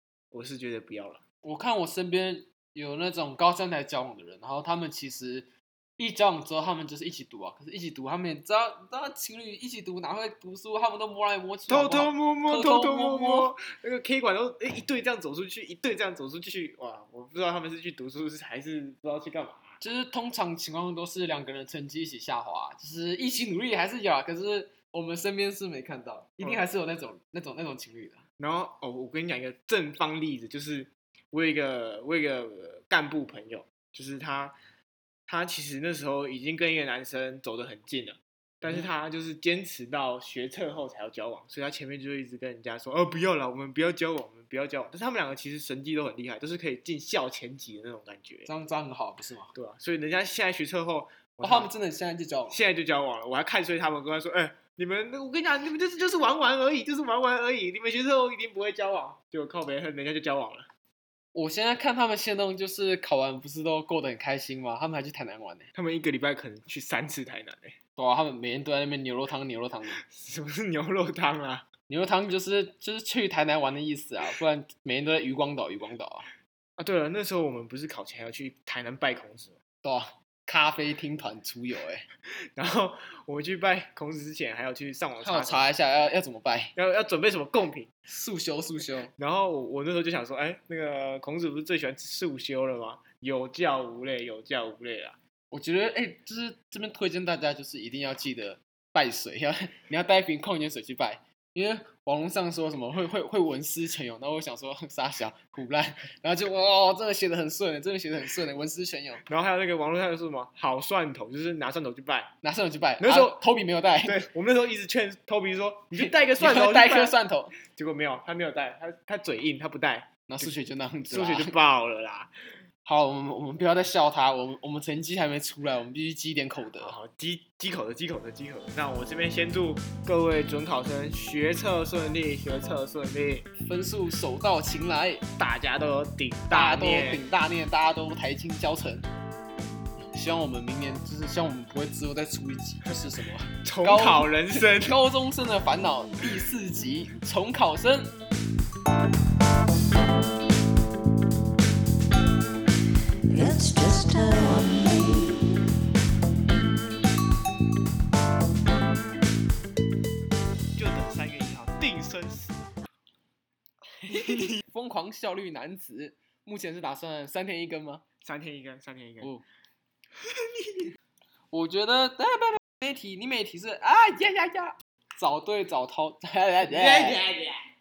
我是觉得不要了。我看我身边有那种高三才交往的人，然后他们其实一交往之后，他们就是一起读啊，可是一起读，他们也知道，你知道情侣一起读哪会读书，他们都摸来摸去，偷好不好偷摸摸，偷偷偷偷摸摸摸，那个 K 馆都哎一对这样走出去，一对这样走出去，哇！我不知道他们是去读书是还是不知道去干嘛。就是通常情况都是两个人成绩一起下滑，就是一起努力还是有啊，可是我们身边是没看到，一定还是有那种、那种那种情侣的。然后哦，我跟你讲一个正方例子，就是我有一个我有一个呃干部朋友，就是他他其实那时候已经跟一个男生走得很近了，但是嗯他就是坚持到学测后才要交往，所以他前面就一直跟人家说哦不要了，我们不要交往，我们不要交往。但是他们两个其实神技都很厉害，都是可以进校前几的那种感觉这，样这样很好，不是吗？对吧、所以人家现在学测后，我哦，他们真的现在就交往，现在就交往了，我还看衰他们，跟他说，哎、你们，我跟你讲，你们就是就是玩玩而已，就是玩玩而已，你们学生一定不会交往，结果靠北，人家就交往了， 我现在看他们现动，就是考完不是都过得很开心吗？他们还去台南玩呢、他们一个礼拜可能去三次台南、欸，对啊，他们每天都在那边牛肉汤牛肉汤的，什么是牛肉汤啊？牛肉汤就是就是去台南玩的意思啊，不然每天都在渔光岛渔光岛啊，啊，对了，那时候我们不是考前还要去台南拜孔子吗，对啊，咖啡厅团出游哎、然后我们去拜孔子之前还要去上网看我查，查一下要要怎么办，要要准备什么贡品，速修速修，然后我我那时候就想说，哎、那个孔子不是最喜欢吃素修了吗？有教无类，有教无类啊。我觉得哎、就是这边推荐大家就是一定要记得拜水， 要你要带一瓶矿泉水去拜。因为网络上说什么会会会文思泉涌，那我想说 傻小胡乱，然后就哇、哦，真的写的很顺欸，真的写的很顺欸，文思泉涌，然后还有那个网络上有说什么好蒜头，就是拿蒜头去拜，拿蒜头去拜。那时候啊、头皮没有带，对我们那时候一直劝 Toby 说，你就带一个你蒜要头，带一颗，蒜头，结果没有，他没有带，他他嘴硬，他不带，然后数学就那样子数啦。学就爆了啦。好，我们我们不要再笑他，我们我们成绩还没出来，我们必须积一点口德。好，鸡鸡口的鸡口的鸡口的。那我这边先祝各位准考生学测顺利，学测顺利，分数手到擒来，大家都有顶大家大都念。顶大念，大家都台青教成。希望我们明年就是，希望我们不会之后再出一集，就是什么重高考人生。 高中生的烦恼第四集重考生。 That's just how I'm made. 就等三月一号定生死。疯狂效率男子，目前是打算三天一更吗？三天一根，三天一根。不，我觉得，哎，不不不，媒体你每题是啊呀呀呀， 找对找涛，耶耶耶